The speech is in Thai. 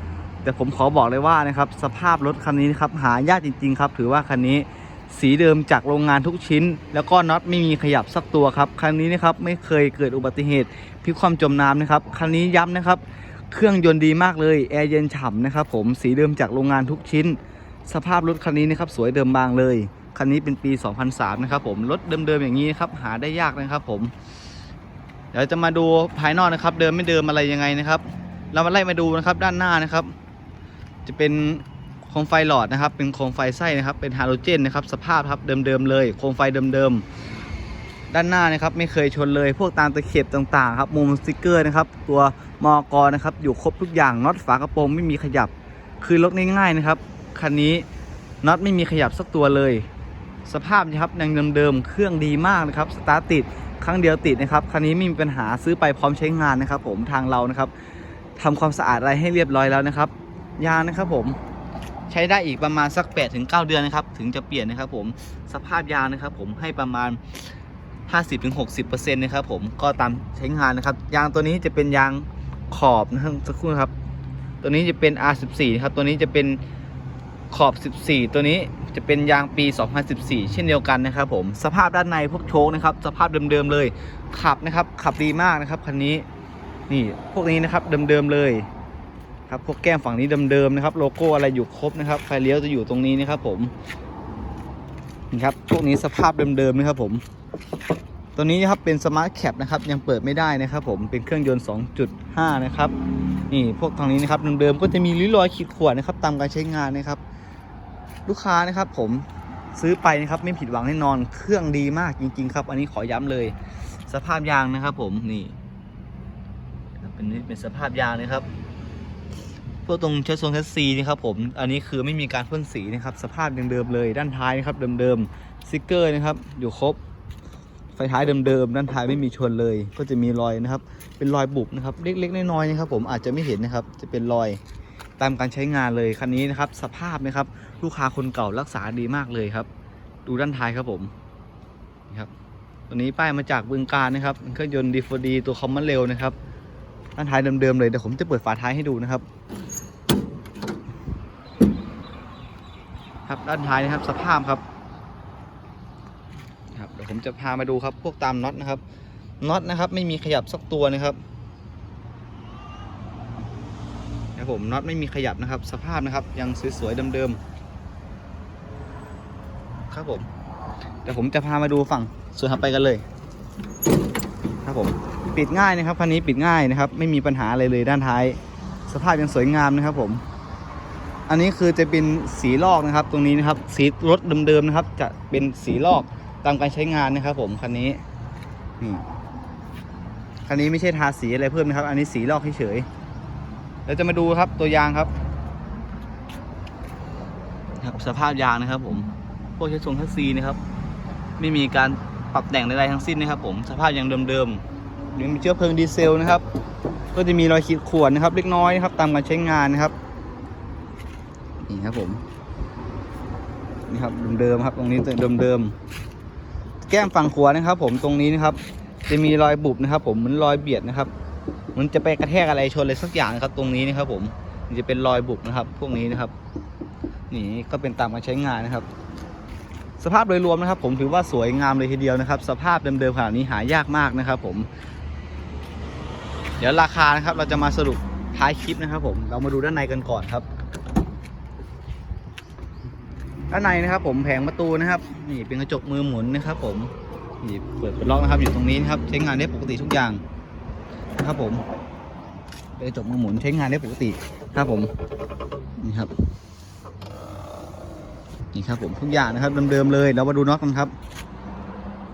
แต่ผมขอบอกเลยว่านะครับสภาพรถคันนี้นะครับหายากจริง ๆ ครับ ถือว่าคันนี้สีเดิมจากโรงงานทุกชิ้น แล้วก็น็อตไม่มีขยับสักตัวครับคันนี้นะครับไม่เคยเกิดอุบัติเหตุพลิกความจมน้ำนะครับคันนี้ย้ำนะครับ เครื่องยนต์ดีมากเลย แอร์เย็นฉ่ำนะครับผมสีเดิมจากโรงงานทุกชิ้น สภาพรถคันนี้นะครับสวยเดิมบางเลย คันนี้เป็นปี 2003 นะครับผมรถเดิมๆอย่างนี้นะครับหาได้ยากนะครับผม เดี๋ยวจะมาดูภายนอกนะครับ เดิมไม่เดิมอะไรยังไงนะครับ เรามาไล่มาดูนะครับด้านหน้านะครับ จะเป็นโคมไฟหลอดนะครับ เป็นโคมไฟไส้นะครับ เป็นฮาโลเจนนะครับ สภาพครับเดิมๆเลย โคมไฟเดิมๆ ด้านหน้านะครับไม่เคยชนเลย พวกตามตะเข็บต่างๆครับมุมสติกเกอร์นะครับตัวมอกรนะครับอยู่ครบทุกอย่างน็อตฝากระโปรงไม่มีขยับ คือรถง่ายๆนะครับคันนี้น็อตไม่มีขยับสักตัวเลย สภาพนะครับยังเดิมๆเครื่องดีมากนะครับสตาร์ติดครั้งเดียวติดนะครับคันนี้ไม่มีปัญหาซื้อไปพร้อมใช้งานนะครับ ผมทางเรานะครับทำความสะอาดอะไรให้เรียบร้อยแล้วนะครับยางนะครับผมใช้ได้อีกประมาณสัก8ถึง9เดือนนะครับ ถึงจะเปลี่ยนนะครับ ผมสภาพยางนะครับ ผมให้ประมาณ 50-60%นะครับผมก็ตามใช้งานนะครับ ยางตัวนี้จะเป็นยางขอบนะครับสักครู่ครับ ตัวนี้จะเป็น R14 ครับตัวนี้จะเป็นขอบ 14 ตัวนี้จะเป็นยางปี 2014 เช่นเดียวกันนะครับผมสภาพด้านในพวกโชคนะครับ สภาพเดิมๆเลย ขับนะครับ ขับดีมากนะครับคันนี้นี่พวกนี้นะครับเดิมๆเลยครับพวกแก้มฝั่งนี้เดิมๆนะครับ โลโก้อะไรอยู่ครบนะครับไฟเลี้ยวจะอยู่ตรงนี้นะครับผมนี่ครับพวกนี้สภาพเดิมๆนะครับผม ตัวนี้ครับเป็นสมาร์ทแคปนะครับยังเปิดไม่ได้นะครับผมเป็นเครื่องยนต์ 2.5 นะครับนี่พวกทางนี้นะครับเดิมๆก็จะมีริ้วรอยขีดข่วนนะครับตามการใช้งานนะครับ ลูกค้านะครับผมซื้อไปนะครับไม่ผิดหวังแน่นอนเครื่องดีมากจริง ๆ ครับ อันนี้ขอย้ำเลย สภาพยางนะครับ ผมนี่เป็นเป็นสภาพยางนะครับพวกตรงเชื้อโซนเชสซีนะครับผมอันนี้คือไม่มีการพ่นสีนะครับ สภาพยังเดิมเลยด้านท้ายนะครับเดิมๆสติกเกอร์นะครับอยู่ครบ ไฟท้ายเดิมๆด้านท้ายไม่มีชนเลย ก็จะมีรอยนะครับ เป็นรอยบุบนะครับ เล็กๆน้อยๆนะครับ ผมอาจจะไม่เห็นนะครับ จะเป็นรอยตามการใช้งานเลยคันนี้นะครับ สภาพนะครับ ลูกค้าคนเก่ารักษาดีมากเลยครับ ดูด้านท้ายครับผมนี่ครับตัวนี้ป้ายมาจากบึงการนะครับเครื่องยนต์ดีฟดีตัวคอมมอนเร็วนะครับด้านท้ายเดิมๆเลยเดี๋ยวผมจะเปิดฝาท้ายให้ดูนะครับ ครับด้านท้ายนะครับสภาพครับ ผมจะพามาดูครับ พวกตามน็อตนะครับน็อตนะครับ ไม่มีขยับสักตัวนะครับครับผมน็อตไม่มีขยับนะครับ สภาพนะครับ ยังสวยๆเดิมๆครับผมเดี๋ยวผมจะพามาดูฝั่งส่วนถัดไปกันเลย ครับผมปิดง่ายนะครับคันนี้ปิดง่ายนะครับ ไม่มีปัญหาอะไรเลยด้านท้าย สภาพยังสวยงามนะครับผม อันนี้คือจะเป็นสีลอกนะครับ ตรงนี้นะครับ สีรถเดิมๆนะครับ จะเป็นสีลอก ตามการใช้งานนะครับ ผมคันนี้นี่คันนี้ไม่ใช่ทาสีอะไรเพิ่มนะครับ อันนี้สีลอกเฉยเราจะมาดูครับตัวยางครับครับสภาพยางนะครับ ผมพวกใช้ทรงทัสซีนะครับ ไม่มีการปรับแต่งใดๆทั้งสิ้นนะครับ ผมสภาพยังเดิมๆยังมีเชื้อเพลิงดีเซลนะครับ ก็จะมีรอยขีดข่วนนะครับ เล็กน้อยนะครับ ตามการใช้งานนะครับนี่ครับผมนี่ครับเดิมๆครับ ตรงนี้เดิมๆ แก้มฝั่งขวานะครับ ผมตรงนี้นะครับ จะมีรอยบุบนะครับ ผมเหมือนรอยเบียดนะครับ มันจะไปกระแทกอะไรชนอะไรสักอย่างนะครับ ตรงนี้นะครับ ผมมันจะเป็นรอยบุบนะครับ พวกนี้นะครับ นี่ก็เป็นตามการใช้งานนะครับ สภาพโดยรวมนะครับ ผมถือว่าสวยงามเลยทีเดียวนะครับ สภาพเดิมๆขนาดนี้หายากมากนะครับ ผม เดี๋ยวราคานะครับ เราจะมาสรุปท้ายคลิปนะครับ ผมเรามาดูด้านในกันก่อนครับ ด้านในนะครับ ผมแผงประตูนะครับนี่เป็นกระจกมือหมุนนะครับ ผมนี่เปิดเป็นล็อกนะครับอยู่ตรงนี้นะครับใช้งานได้ปกติทุกอย่างนะครับผมเป็นกระจกมือหมุนใช้งานได้ปกติครับผมนี่ครับนี่ครับผมทุกอย่างนะครับเดิมๆเลยเรามาดูน็อตกันครับ